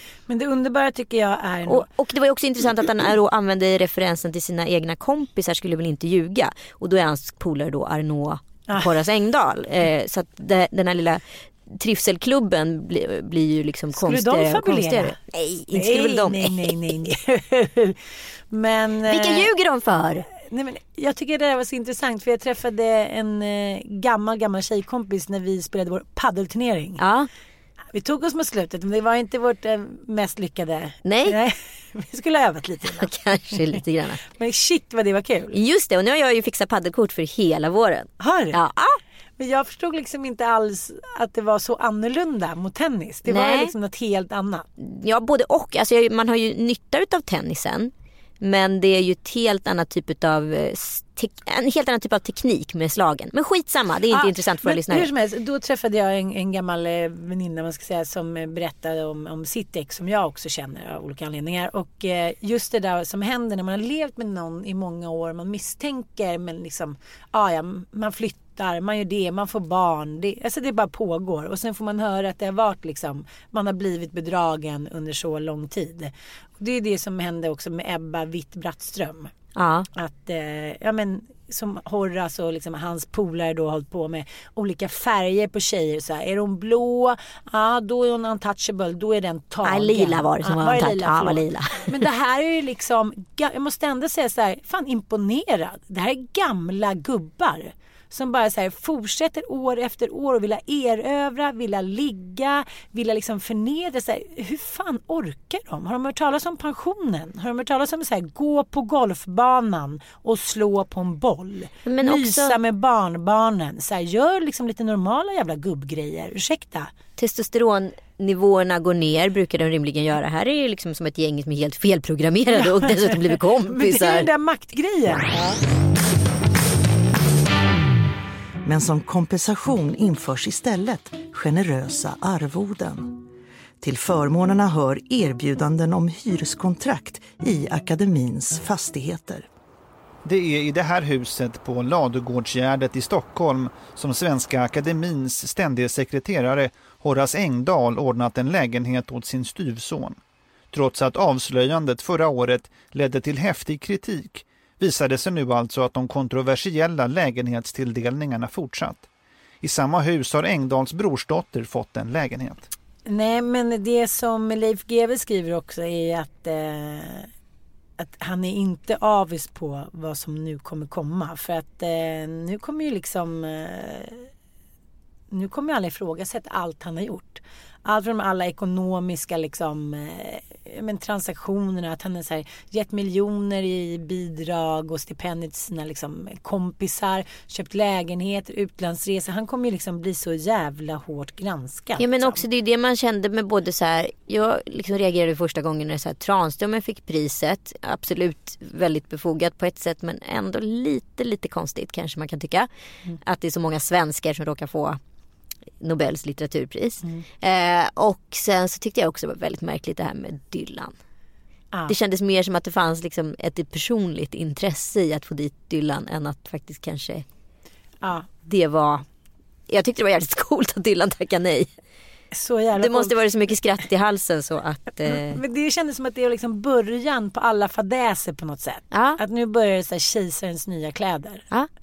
Men det underbara tycker jag är Och, och det var ju också intressant att han använde referensen till sina egna kompisar skulle väl inte ljuga. Och då är hans polare då Arnaud Ah. Horace Engdahl. Eh, så att det, den här lilla trivselklubben blir, blir ju liksom Skulle de konstigare och fabulera? konstigare. Nej, inte skulle väl de. Nej, nej, nej, nej. men, Vilka eh, ljuger de för? Nej, men jag tycker det där var så intressant för jag träffade en eh, gammal, gammal tjejkompis när vi spelade vår paddelturnering. Ja, Vi tog oss mot slutet men det var inte vårt eh, mest lyckade. Nej. Vi skulle ha övat lite innan. kanske lite grann. Men shit vad det var kul. Just det, och nu har jag ju fixat paddelkort för hela våren. Har du? Ja, Men jag förstod liksom inte alls att det var så annorlunda mot tennis. Det var Nej. liksom något helt annat. ja både och. Alltså, man har ju nytta av tennisen. Men det är ju ett helt annat typ av eh, en helt annan typ av teknik med slagen. Men skitsamma, det är inte Ah, intressant för men lyssnare. Hur som helst, då träffade jag en, en gammal eh, väninna man ska säga, som eh, berättade om, om sitt ex som jag också känner av olika anledningar. Och eh, just det där som händer när man har levt med någon i många år, man misstänker men liksom, ah, ja, man flyttar, man gör det, man får barn. Det, alltså det bara pågår och sen får man höra att det har varit liksom, man har blivit bedragen under så lång tid. Och det är det som hände också med Ebba Witt-Brattström Ja. att eh, ja men som Horace och liksom hans polare då hållit på med olika färger på tjejer. Så här, är hon blå, ja då är hon untouchable, då är den tagen. Ja, lila var det som var det untouch- ja, var lila. Men det här är ju liksom, jag måste ändå säga så här, fan imponerad. Det här är gamla gubbar. Som bara så här, fortsätter år efter år och vilja erövra, vilja ligga, vilja liksom förnedra. Så här, hur fan orkar de? Har de hört talas om pensionen? Har de hört talas om så här, gå på golfbanan och slå på en boll? Men Mysa också- med barnbarnen. Så här, gör liksom lite normala jävla gubbgrejer. Ursäkta. Testosteronnivåerna går ner brukar de rimligen göra. Här är det liksom som ett gäng som är helt felprogrammerade och dessutom blivit Men det är kompisar. den där maktgrejen. Men som kompensation införs istället generösa arvoden. Till förmånerna hör erbjudanden om hyreskontrakt i akademins fastigheter. Det är i det här huset på Ladugårdsgärdet i Stockholm som Svenska Akademins ständige sekreterare Horace Engdahl ordnat en lägenhet åt sin styvson. Trots att avslöjandet förra året ledde till häftig kritik visade sig nu alltså att de kontroversiella lägenhetstilldelningarna fortsatt. I samma hus har Engdahls brorsdotter fått en lägenhet. Nej men det som Leif GW skriver också är att, eh, att han är inte avis på vad som nu kommer komma. För att eh, nu kommer ju liksom eh, nu kommer ju alla ifrågasätta allt han har gjort. Allt från alla ekonomiska liksom, eh, men transaktionerna, att han har så här, gett miljoner i bidrag och stipendier till sina liksom, kompisar, köpt lägenheter, utlandsresor. Han kommer ju liksom bli så jävla hårt granskad. Ja men liksom. också det är det man kände med både så här. Jag liksom reagerade första gången när så här, Tranströmer fick priset. Absolut väldigt befogat på ett sätt men ändå lite lite konstigt kanske man kan tycka. Att det är så många svenskar som råkar få Nobels litteraturpris. Eh, och sen så tyckte jag också det var väldigt märkligt det här med Dylan. Ja. Det kändes mer som att det fanns liksom ett personligt intresse i att få dit Dylan än att faktiskt kanske ja. det var jag tyckte det var jävligt coolt att Dylan tackade nej. Så jävla det måste varit så mycket skratt i halsen så att... Eh... Men det kändes som att det är liksom början på alla fadäser på något sätt. Ja. Att nu börjar det så här kejsarens nya kläder.